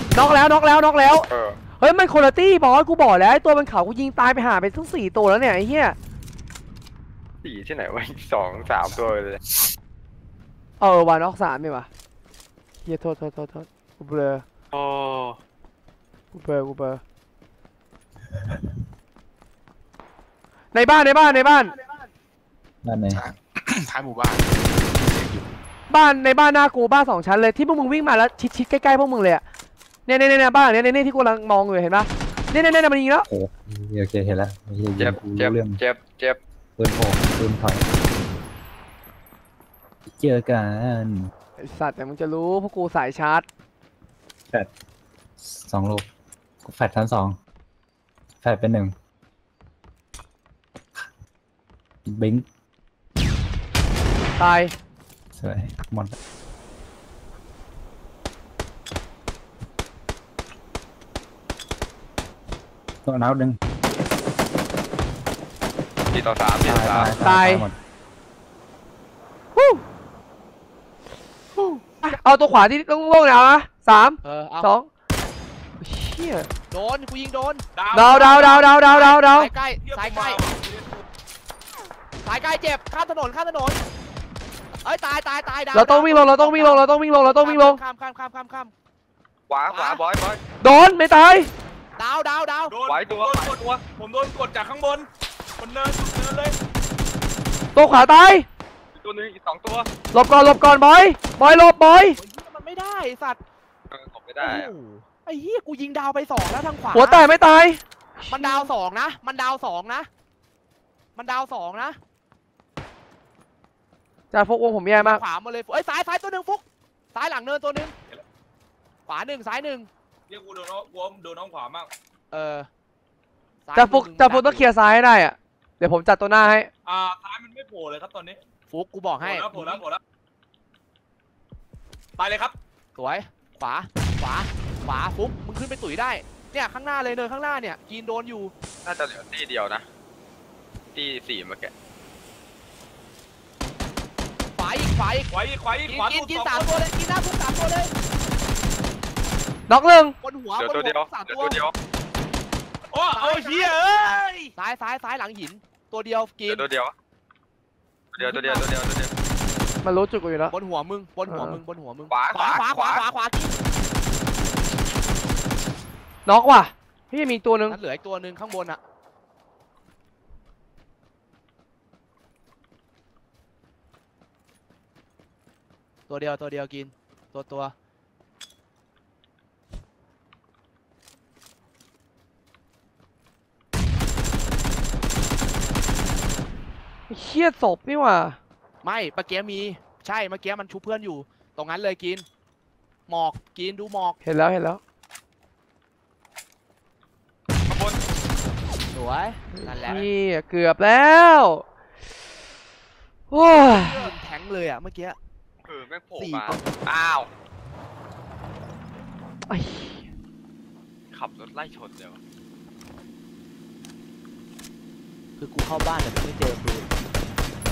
น็อกแล้วน็อกแล้วน็อกแล้ว เออ เฮ้ยมันคนละตี้บอสกูบอกแล้วไอ้ตัวมันเขากูยิงตายไปหาไปทั้งสี่ตัวแล้วเนี่ยไอ้เหี้ยสี่ที่ไหนวะสองสามตัวเลยเออวานน็อกสามนี่วะเหี้ยโทษโทษโทษโทษกูเบลอโอ้กูเบลอกูเบลอในบ้านในบ้านในบ้าน ด้านไหนท้ายหมู่บ้านบ้านในบ้านหน้ากูบ้านสองชั้นเลยที่พวกมึงวิ่งมาแล้วชิดชิดใกล้ๆพวกมึงเลยอะ เนี่ยเนี่ยเนี่ยบ้านเนี่ยเนี่ยที่กูกำลังมองอยู่เห็นปะเนี่ยเนี่ยเนี่ยมันยิงแล้วโอเคโอเคเห็นแล้วไม่ใช่เจ็บกูเจ็บรู้เรื่องเจ็บเจ็บปืนโผล่ปืนถอยเจอกันไอ้สัตว์แต่มึงจะรู้พวกกูสายชาร์จสองลูกกูแฟดชั้นสองแฟดเป็นหนึ่งบิงตายสวยหมด ตัวน้าวหนึ่งสี่ต่อสามสี่ต่อสามตาย หมดฮู้ฮู้อะเอาตัวขวาที่โล่งๆเนี่ยเอานะสามเออเอาสองเชี่ยโดนกูยิงโดนดาวดาวดาวดาวดาวดาวดาวสายใกล้สายใกล้สายใกล้เจ็บข้ามถนนข้ามถนนเอ้ยตายตายตายดาวเราต้องวิ่งลงเราต้องวิ่งลงเราต้องวิ่งลงเราต้องวิ่งลงข้ามข้ามข้ามข้ามข้ามขวาขวาบอยบอยโดนไม่ตาย ดาวดาวดาวโดนไหวตัวผมโดนกดผมโดนกดจากข้างบนบนเนินสุดเนินเลย ตัวขวาตายอีกตัวหนึงอีกสองตัวหลบก่อนหลบก่อนบอยบอยหลบบอยโอ้ยเหี้ยมันไม่ได้ไอ้สัตว์เออตบไม่ได้อะโอ้โหไอ้เหี้ยกูยิงดาวไปสองแล้วทางขวาหัวแตกไม่ตาย มันดาวสองนะ มันดาวสองนะ มันดาวสองนะจ่าพวกวงผมแย่มากขวามาเลยเอ้ยซ้ายซ้ายตัวหนึ่งฟุกซ้ายหลังเนินตัวหนึ่งขวาหนึ่งซ้ายหนึ่ง เรียกกูโดนน้องกูโดนน้องขวามากเออซ้ยจ่าฟุกมึงจ่าฟุกต้องเคลียร์ซ้ายให้ได้อะเดี๋ยวผมจัดตัวหน้าให้ อ่าท้ายมันไม่โผล่เลยครับตอนนี้ฟุกกูบอกโผล่ให้แล้วโผล่แล้วโผล่แล้วไปเลยครับสวย ขวา ขวา ขวาฟุกมึงขึ้นไปตุ๋ยได้ เนี่ยข้างหน้าเลยเนินข้างหน้าเนี่ยจีนโดนอยู่ น่าจะเหลือตีเดียวนะตีสี่เมื่อกี้ขวาอีก ขวาอีกขวาอีกขวาอีกกินขวากินสุดกินสองสามคนตัวเลย กินหน้าฟุกสามตัวเลย น็อกหนึ่งบนหัวเหลือบนตัวเดียวหัวสามเหลือตัวตัวเดียวโอ้เอาเหี้ยเอ้ยซ้ายซ้ายซ้ายหลังหิน ตัวเดียวเหกิลืนอตัวเดียวตัวเดียวตัวเดียวตัวเดียวตัวเดียว มันรู้จุดกูอยู่แล้ว บนหัวมึงบนหัวเออมึงบนหัวมึงขวาขวาขวาขวาขขวาวาขวากินน็อกว่ะพี่มีอีกตัวหนึ่งนั่นเหลืออีกตัวหนึ่งข้างบนอะตัวเดียวตัวเดียวกิน ตัวตัว เชี่ยศพนี่หว่า ไม่เมื่อกี้มี ใช่เมื่อกี้มันชุบเพื่อนอยู่ ตรงนั้นเลยกิน หมอกกินดูหมอกเห็นแล้วเห็นแล้ว ข้างบนสวยนั่นแหละนี่เกือบแล้วโอ้ยยิงแทงเลยอะเมื่อกี้ เออแม่งโผล่สี่มาตัว อ้าว ไอ้ขับรถไล่ชนเดี๋ยว คือกูเข้าบ้านแต่กูไม่เจอปืน